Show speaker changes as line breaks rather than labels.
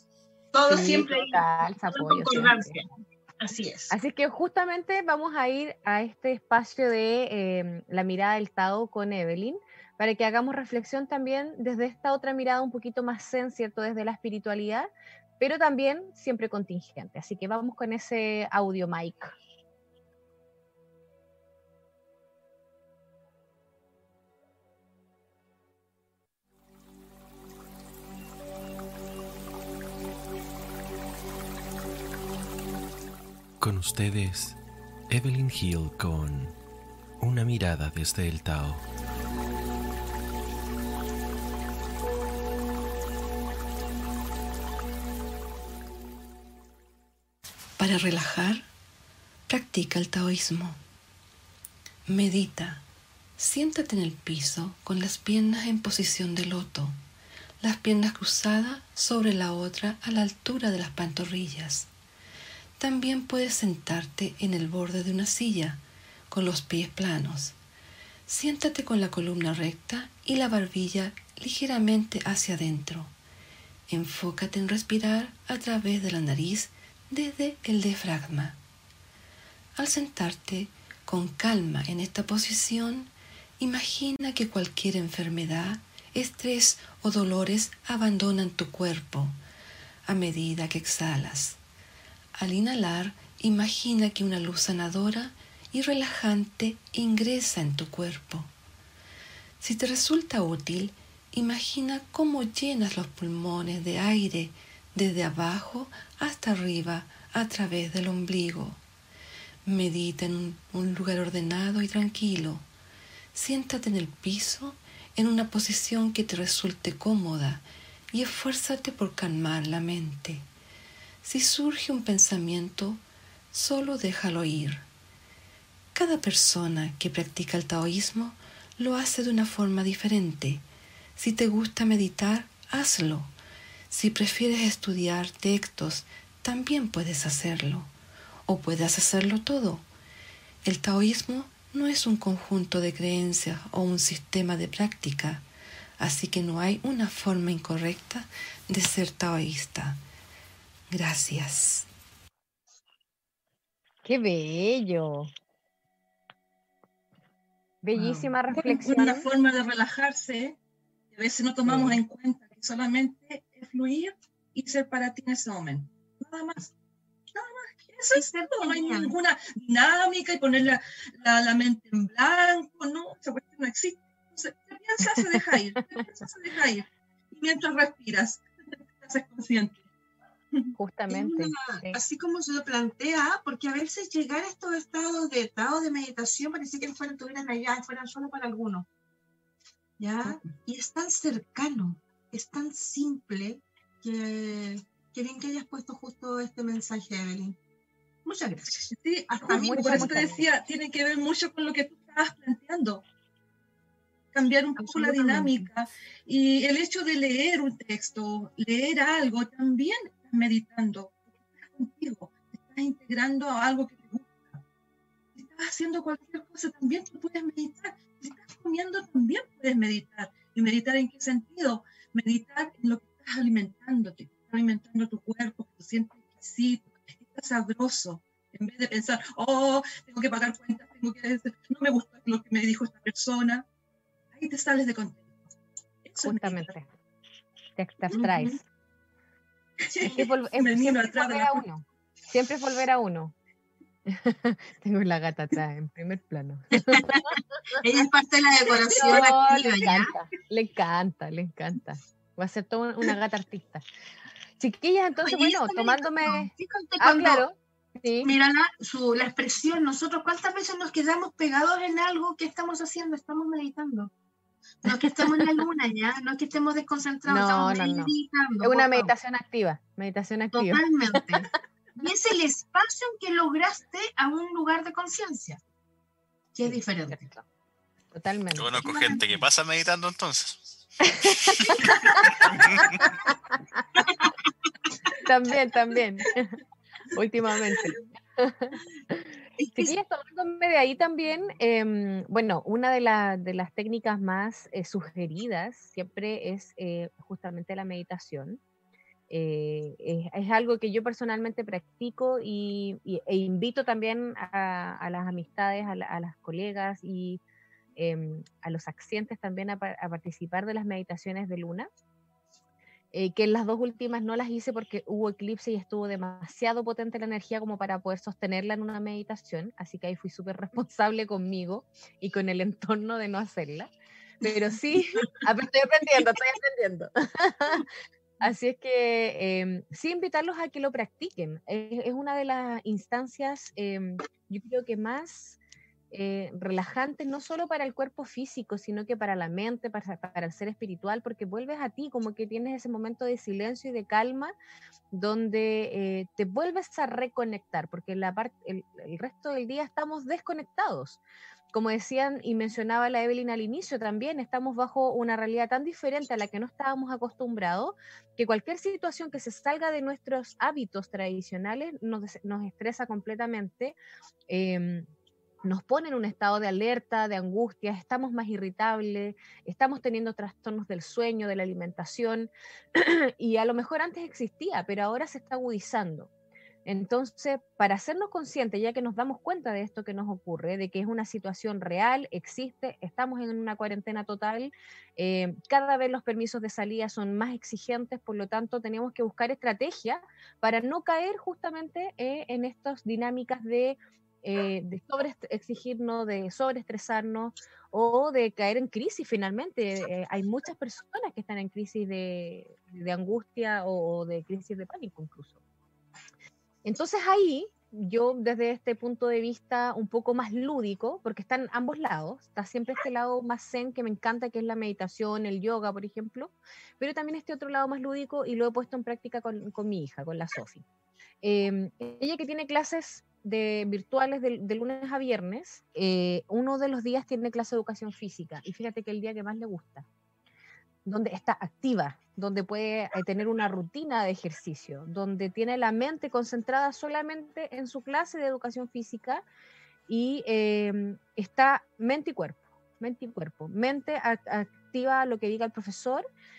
Todo
Sí,
siempre
todo calza, pollo, siempre.
Así es.
Así que justamente vamos a ir a este espacio de eh, la mirada del Tao con Evelyn para que hagamos reflexión también desde esta otra mirada un poquito más zen, ¿cierto? Desde la espiritualidad, pero también siempre contingente. Así que vamos con ese audio mic.
Con ustedes, Evelyn Hill con Una mirada desde el Tao.
Relajar, practica el taoísmo. Medita. Siéntate en el piso con las piernas en posición de loto, las piernas cruzadas sobre la otra a la altura de las pantorrillas. También puedes sentarte en el borde de una silla con los pies planos. Siéntate con la columna recta y la barbilla ligeramente hacia adentro. Enfócate en respirar a través de la nariz desde el diafragma. Al sentarte con calma en esta posición, imagina que cualquier enfermedad, estrés o dolores abandonan tu cuerpo a medida que exhalas. Al inhalar, imagina que una luz sanadora y relajante ingresa en tu cuerpo. Si te resulta útil, imagina cómo llenas los pulmones de aire desde abajo hasta arriba a través del ombligo. Medita en un, lugar ordenado y tranquilo. Siéntate en el piso en una posición que te resulte cómoda y esfuérzate por calmar la mente. Si surge un pensamiento, solo déjalo ir. Cada persona que practica el taoísmo lo hace de una forma diferente. Si te gusta meditar, hazlo. Si prefieres estudiar textos, también puedes hacerlo. O puedes hacerlo todo. El taoísmo no es un conjunto de creencias o un sistema de práctica, así que no hay una forma incorrecta de ser taoísta. Gracias.
¡Qué bello! Bellísima
Wow.
reflexión.
Una forma de relajarse, que a veces no tomamos
Sí.
en cuenta que solamente fluir y ser para ti en ese momento. Nada más. Nada más. Eso es todo. No hay ninguna dinámica y poner la, la, la mente en blanco. No, esa cuestión no existe. Entonces, se piensa, se deja ir. Se piensa, se deja ir. Y mientras respiras, te haces consciente.
Justamente.
Es una-
sí.
Así como se lo plantea, porque a veces llegar a estos estados de estado de meditación parece que fueran, estuvieran allá, fueran solo para algunos. ¿Ya? Y es tan cercano, es tan simple que, que bien que hayas puesto justo este mensaje, Evelyn. Muchas gracias.
Sí,
Hasta
mucho,
por eso te decía, tiene que ver mucho con lo que tú estabas planteando. Cambiar un poco la dinámica. Y el hecho de leer un texto, leer algo, también estás meditando. Estás contigo, estás integrando a algo que te gusta. Si estás haciendo cualquier cosa, también tú puedes meditar. Si estás comiendo, también puedes meditar. ¿Y meditar en qué sentido? Meditar en lo que estás alimentándote, estás alimentando tu cuerpo, que te sientes exquisito, está sabroso. En vez de pensar, oh, tengo que pagar cuentas, tengo que... No me gusta lo que me dijo esta persona. Ahí te sales de contexto.
Justamente. Te, abstraes. siempre volver a uno. Siempre es volver a uno. Tengo la gata atrás en primer plano.
Ella es parte de la decoración.
le, encanta, le encanta, le encanta. Va a ser toda una gata artista. Chiquillas, entonces, bueno, tomándome.
Ah, claro. Sí. Mira la, su, la expresión, nosotros cuántas veces nos quedamos pegados en algo que estamos haciendo, estamos meditando. No es que estemos en la luna ya, no es que estemos desconcentrados, estamos meditando.
Es una meditación activa, meditación activa.
Totalmente. Y es el espacio en que lograste a un lugar de conciencia, que es diferente.
Totalmente. Yo
conozco gente que pasa meditando entonces.
también, también. Últimamente. Chiquillas, tomándome de ahí también, em, bueno, una de, de, las técnicas más eh, sugeridas siempre es eh, justamente la meditación. Eh, es, algo que yo personalmente practico y, e invito también a, las amistades, a, las colegas y em, a los accidentes también a, participar de las meditaciones de luna. Eh, que en las dos últimas no las hice porque hubo eclipse y estuvo demasiado potente la energía como para poder sostenerla en una meditación, así que ahí fui súper responsable conmigo y con el entorno de no hacerla. Pero sí, estoy aprendiendo, estoy aprendiendo. Así es que em, sí invitarlos a que lo practiquen. Es, una de las instancias, em, yo creo que más eh, relajante no solo para el cuerpo físico, sino que para la mente, para, el ser espiritual, porque vuelves a ti, como que tienes ese momento de silencio y de calma, donde eh, te vuelves a reconectar, porque la parte, el, resto del día estamos desconectados. Como decían y mencionaba la Evelyn al inicio también, estamos bajo una realidad tan diferente a la que no estábamos acostumbrados, que cualquier situación que se salga de nuestros hábitos tradicionales nos, estresa completamente. Eh, nos pone en un estado de alerta, de angustia, estamos más irritables, estamos teniendo trastornos del sueño, de la alimentación, y a lo mejor antes existía, pero ahora se está agudizando. Entonces, para hacernos conscientes, ya que nos damos cuenta de esto que nos ocurre, de que es una situación real, existe, estamos en una cuarentena total, eh, cada vez los permisos de salida son más exigentes, por lo tanto tenemos que buscar estrategias para no caer justamente eh, en estas dinámicas de eh, de sobre exigirnos, de sobreestresarnos o de caer en crisis finalmente. Eh, hay muchas personas que están en crisis de, de angustia o, de crisis de pánico incluso. Entonces ahí yo desde este punto de vista un poco más lúdico, porque están ambos lados, está siempre este lado más zen que me encanta, que es la meditación, el yoga, por ejemplo, pero también este otro lado más lúdico y lo he puesto en práctica con, con mi hija, con la Sofi. Em, ella que tiene clases de virtuales de, lunes a viernes, eh, uno de los días tiene clase de educación física y fíjate que el día que más le gusta, donde está activa, donde puede eh, tener una rutina de ejercicio, donde tiene la mente concentrada solamente en su clase de educación física y em, está mente y cuerpo, mente y cuerpo, mente activa lo que diga el profesor,